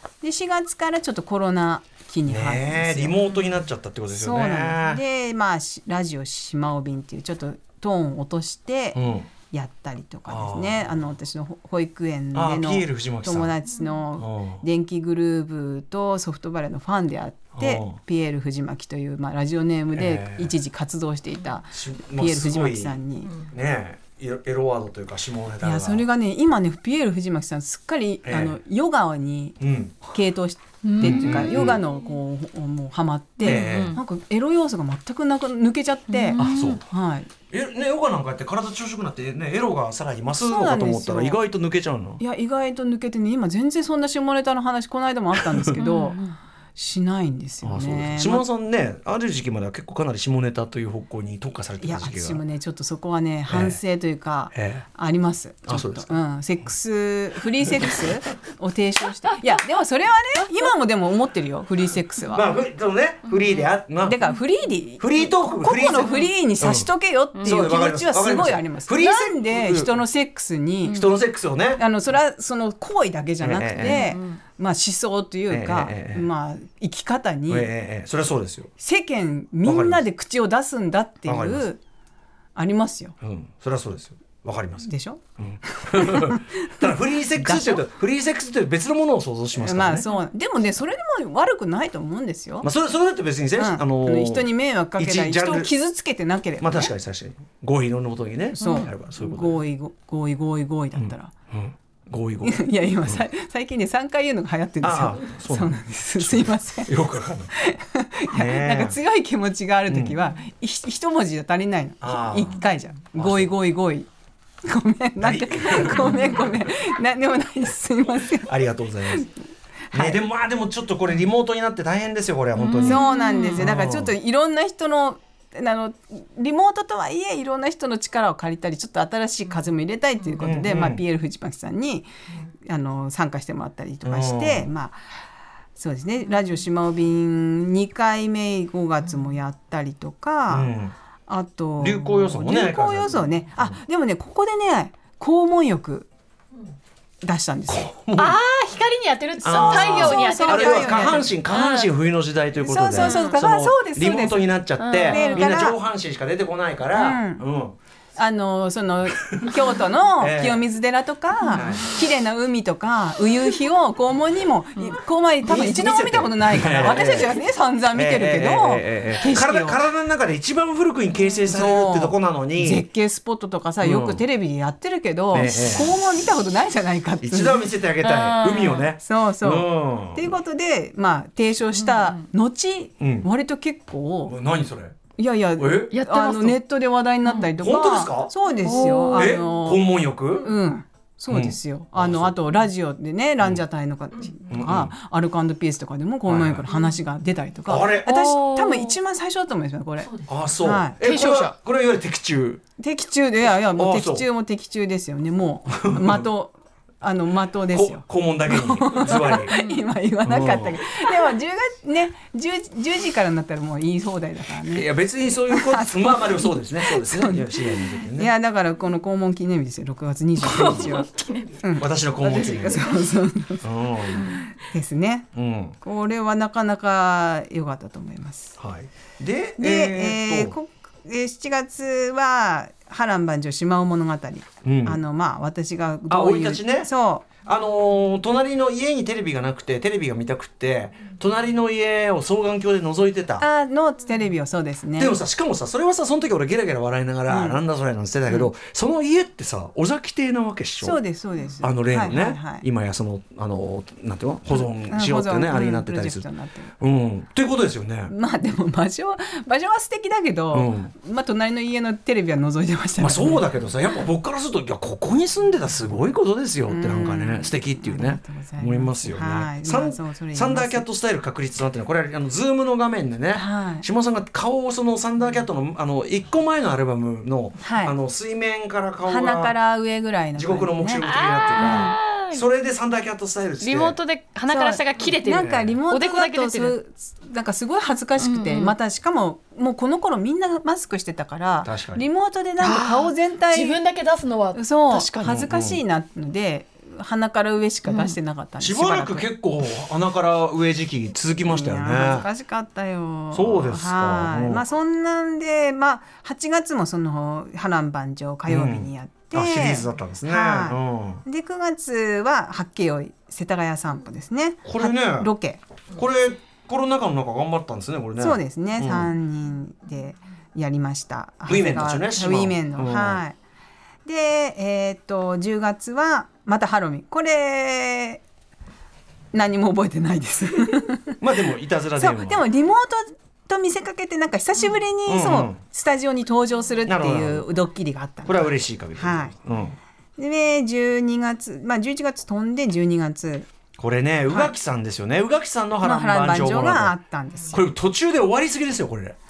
で4月からちょっとコロナ期に入るんでねえすリよ。モートになっちゃったってことですそうよねなんです。でまあしラジオ島尾便っていうちょっとトーンを落として。うんやったりとかですねあの私のほ保育園であのピエール藤巻さん友達の電気グルーブとソフトバレーのファンであってうんピエール藤巻という、まあ、ラジオネームでええ一時活動していたしピもうエールす藤ごい巻さんに。ねえエロエロワードというか下ネタいがやそれがね今ねピエール藤巻さんすっかり、ええあのヨガにうん傾倒してっていうか、ヨガのこうほもうハマって、ええなんかエロ要素が全くなく抜けちゃって、あそうはい、えねヨガなんかやって体調子よくなってねエロがさらに増すのかと思ったそうらなんですよ意外と抜けちゃうのいや意外と抜けてね今全然そんな下ネタの話この間もあったんですけどしないんですよあそうねです。島田さんね、ある時期までは結構かなり下ネタという方向に特化されていやた時期私がも。ねちょっとそこはね反省というか、ええありますあちょそっとうですかん、セックスフリーセックスを提唱していやでもそれは ね今もでも思ってるよフリーセックスは。まあ、ふそのね、フリーであ、まあ、だからフリーでフリートーク個々のフフリリーーに差しとけよっていう気持ちはすごいあります。うんそうわかりなますんわかりますで人のセックスに人のセックスをね、あのそれはその行為だけじゃなくて、ええまあ、思想というか、ええええまあ、生き方えにえええええそれはそうですよ。世間みんなで口を出すんだっていわかりまうありますよ。うん、それはそうですよ。わかります。でしょただフリーセックスって言うとフリーセックスって別のものを想像しますからね。まあそうでもねそれでも悪くないと思うんですよまあ、、それそれだって別にね、うんあのー人に迷惑かけない一ジャン人ルを傷つけてなければ、ねまあ確かに確かに合意のもとにねそうあればそういうこと合意合意合意合意だったら、で、うん、合意合意 いや今さ最近ね3回言うのが流行ってるんですあよあそう なんだなんですすいませんよくわかんない いやねえなんか強い気持ちがある時は、いひ一文字じゃ足りないのあー1回じゃん「ごいごいごい」ごめんなんか ごめんごめん何でもないですすいませんありがとうございます、ねでもまあでもちょっとこれリモートになって大変ですよこれは本当にそうなんですよだからちょっといろんな人のあのリモートとはいえいろんな人の力を借りたりちょっと新しい風も入れたいということで、うんうんまあ、PL 藤巻さんに、あの参加してもらったりとかして、まあそうですねラジオ島尾便2回目5月もやったりとか。うんあと流行予想もね流行予想ねあでもねここでね肛門浴出したんですよあ光に当てるってあー太陽に当そうあてるるいそうは下半身下半身冬の時代ということでそうそうそうそあのそうですリモートになっちゃってうんみんな上半身しか出てこないから、ううんんあのその京都 のええ清水寺とか、綺麗な海とか夕日を肛門にも肛門に多分一度も見たことないから、ええ私たちはね散々見てるけえええど、えええええ景色を体体の中で一番古くに形成されるってとこなの絶に景スポットとかさよくテレビでやってるけど、ええええ肛門見たことないじゃないかっていう一度は見せてあげたい海をねそうそう、んっていうことで、まあ、提唱した後、うん割と結構、何それいやいやえやってあまのすネットで話題になったりとか、うん本当ですかそうですよあえの肛門浴うんそうですよ、あのあとラジオでねランジャタイの方とか、アルコピースとかでもこのようの話が出たりとか、はいはいあれ私おー多分一番最初だと思うんですよこれあそうはいえ継承者これはこれはいわゆる的中的中でいやいやもあうーそう的中も的中ですよねも う的あの的ですよこ肛門だけにズバリ今言わなかったけどでも10月ね 10, 10時からになったらもう言い放題だから ねいや別にそういうことまあまあでもそうです ねそうですねいや深夜に出ていねやだからこの肛門記念日ですよ6月25日は 私の肛門記念日そうそううですねんうんこれはなかなか良かったと思いますはいでで、ええーーっとこえー7月は波乱万丈島尾物語、うんあのまあ私があどういう生い立ちねそうあのー隣の家にテレビがなくてテレビが見たくて隣の家を双眼鏡で覗いてたあのテレビをそうですねでもさしかもさそれはさその時俺ゲラゲラ笑いながら、なんだそれなんて言ってたけど、その家ってさ尾崎邸なわけっしょそうですそうですあの例のね、はいはいはい今やそのあのなんていうの保存しようっていうね、うんあれになってたりするうんプロジェクトになってうるんということですよね、まあでも場所は場所は素敵だけど、まあ隣の家のテレビは覗いてましたまあからねそうだけどさやっぱ僕からするといやここに住んでたすごいことですよってなんかね素敵っていうありねがとうございます思いますよはねいサまンあそうそれ言いますサンダーキャットスタイル確立なんていうのはこれあのズームの画面でねはい島さんが顔をそのサンダーキャットのあの一個前のアルバムのはいあの水面から顔が鼻から上ぐらいの地感じね、獄の目標的なっていうかそれでサンダーキャットスタイルしてリモートで鼻から下が切れてるなんかリモートおでこだだけ出とてするるなんかすごい恥ずかしくて、またしかももうこの頃みんなマスクしてたから確かにリモートでなんか顔全体自分だけ出すのはそう確かに恥ずかしいなので鼻から上しか出してなかったんです、しばらく結構穴から上時期続きましたよいやー恥ずね。かしかったよそうですかはいうんまあそんなんでまあ8月もその波乱万丈火曜日にやって、あシリーズだったんですね。はうで9月は八景よ世田谷散歩ですねこれねはロケ、んこれコロナ禍の中頑張ったんですねこれね。そうですね、うん三人でやりましたウィメンの人ね長谷川ウィメンの、うんはいでえっと10月はまたハロウィンこれ何も覚えてないですまあでもいたずら電そ話。うでもリモートと見せかけてなんか久しぶりに、うんそううんスタジオに登場するってなるほどなるいほうドッキリがあったのこれは嬉しい限りでございます。うん。で12月まあ11月飛んで12月これね宇垣さんですよね。宇垣さんの波の乱波乱万万丈丈物があ語。ったんですこよれ途中で終わりすぎですよこれ。